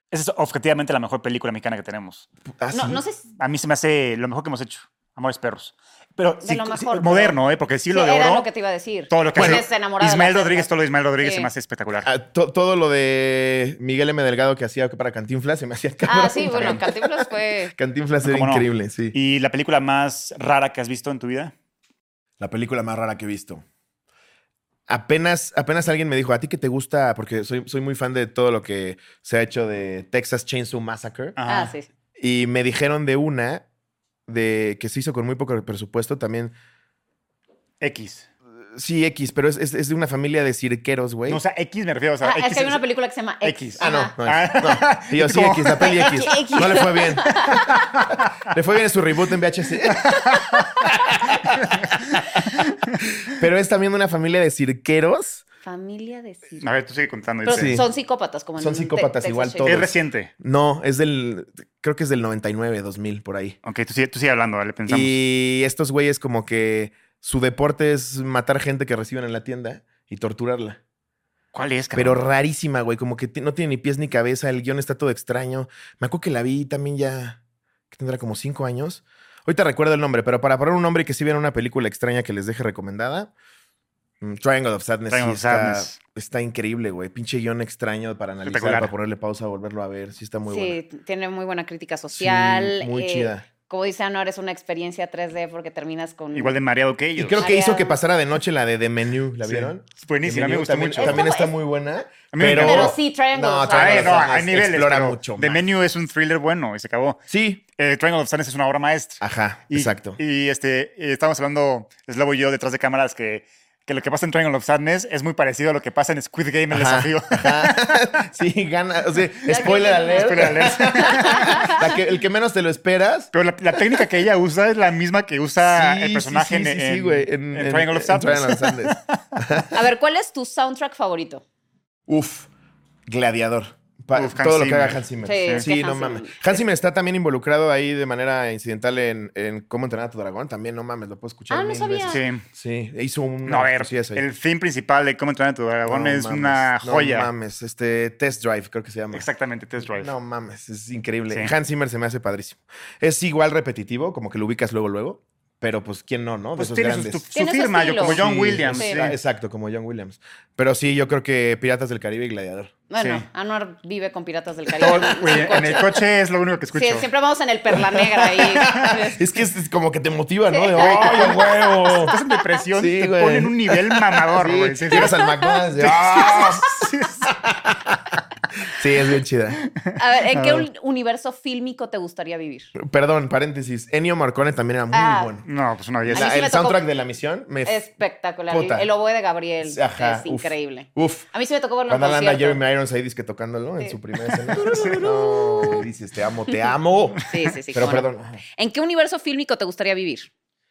Esa es objetivamente la mejor película mexicana que tenemos. Ah, No, sí. no sé si A mí se me hace lo mejor que hemos hecho. Amores perros. Pero De sí- lo sí, mejor, moderno, ¿eh? Porque el siglo Sí, de era oro, lo que te iba a decir. todo lo que Bueno, hace. Estás enamorado de Ismael la Rodríguez, gente. todo lo de Ismael Rodríguez Sí. se me hace espectacular. Ah, to- todo lo de Miguel M. Delgado que hacía para Cantinflas se me hacía cabrón. Ah, sí, bueno, Cantinflas fue. Cantinflas No, era cómo no. increíble, sí. ¿Y la película más rara que has visto en tu vida? La película más rara que he visto. Apenas, apenas alguien me dijo, ¿a ti que te gusta? Porque soy, soy muy fan de todo lo que se ha hecho de Texas Chainsaw Massacre. Ah, sí. Y me dijeron de una de que se hizo con muy poco presupuesto también. X. Sí, X, pero es, es- es de una familia de cirqueros, güey. No, o sea, X me refiero. O sea, Ah, X es que hay una película que se llama X. X. ah, no, Ajá. no es. Y yo, sí, ¿Cómo? X, la peli X. X. No le fue bien. le fue bien en su reboot en VHS. pero es también una familia de cirqueros. Familia de circo. A ver, tú sigue contando. Pero dice. Sí. son psicópatas, como en Son Te- psicópatas Texas igual Chainsaw. todos. Es reciente. No, es del. Creo que es del 99, 2000, por ahí. Ok, tú sigue, tú sigue hablando, le pensamos. Y estos güeyes, como que su deporte es matar gente que reciben en la tienda y torturarla. ¿Cuál es, Pero cabrón? rarísima, güey. Como que ti- no tiene ni pies ni cabeza. El guión está todo extraño. Me acuerdo que la vi también ya. que tendrá como cinco años. Ahorita recuerdo el nombre, pero para poner un nombre y que sí vean una película extraña que les deje recomendada. mm, Triangle of Sadness. Triangle sí of está, Sadness. está increíble, güey. Pinche guión extraño para analizar, Espectacular. para ponerle pausa, volverlo a ver. Sí está muy sí, buena. tiene muy buena crítica Sí, social. muy eh, chida. Como dice Anor, es una experiencia 3D porque terminas con. Igual de mareado que ellos. Y creo que hizo Mariana. que pasara de noche la de The Menu. ¿La Sí. vieron? Es buenísima, a mí The me Menu gustó también, mucho. También Es está como- muy buena. A mí me Pero, encanta. Pero sí, Triangle No, of Ah, Triangle Sadness. of no, hay Sadness niveles. explora pero mucho The más. Menu es un thriller bueno y se acabó. Sí. Eh, Triangle of Sadness es una obra maestra. Ajá, Y- Ah, exacto. Y este, eh, estábamos hablando, Slobo y yo, detrás de cámaras, que, que lo que pasa en Triangle of Sadness es muy parecido a lo que pasa en Squid Game, el Ajá, desafío. ajá. Sí, gana. O sea, spoiler alert. Spoiler alert. La que- el que menos te lo esperas. Pero la, la técnica que ella usa es la misma que usa Sí, el sí, personaje sí, sí, en, sí, en- güey, en Triangle of en Sadness. Triangle of Sadness. A ver, ¿cuál es tu soundtrack favorito? Uf, gladiador. Pa- Uf, Hans todo lo que Zimmer. haga Hans Zimmer. Sí, es que no Hans Zimmer- mames. Hans Zimmer está también involucrado ahí de manera incidental en, en Cómo entrenar a tu dragón. También, no mames, lo puedo escuchar. Ah, no mil sabía. veces. Sí. Sí, hizo un. No, a ver, el fin principal de cómo entrenar a tu dragón es una No joya. mames, este Test Drive, creo que se llama. Exactamente, Test Drive. No mames, es increíble. Sí. Hans Zimmer se me hace padrísimo. Es igual repetitivo, como que lo ubicas luego, luego, pero pues quién no, ¿no? De pues esos tiene su, grandes. su- su Tiene su firma, yo estilo. como John Sí, Williams. sí, sí. Exacto, como John Williams. Pero sí, yo creo que Piratas del Caribe y Gladiador. Bueno, Sí. Anwar vive con Piratas del Caribe. Todo- en su güey, en el coche. coche es lo único que escucho. Sí, siempre vamos en el Perla Negra ahí. Es que es, es como que te motiva, ¿no? De, ¡ay, a huevo! Estás en depresión, Sí, te güey. ponen un nivel mamador, güey. Sí, Sí, sí. llegas al McDonald's. de, ¡ah! Sí, es bien chida. A ver, ¿en qué un- universo fílmico te gustaría vivir? Perdón, paréntesis. Ennio Marcone también era muy Ah, bueno. No, pues una belleza. mí La- sí me el tocó- soundtrack de la misión me. Espectacular. Puta. El, el oboe de Gabriel Ajá, es uf. increíble. Uf. A mí se me tocó verlo en Cuando anda concierto. Jeremy Irons ahí disque tocándolo en Sí. su primera escena. no, güey, dices, te amo, te amo. Sí, sí, sí. Pero cómo no. perdón. ¿En qué universo fílmico te gustaría vivir?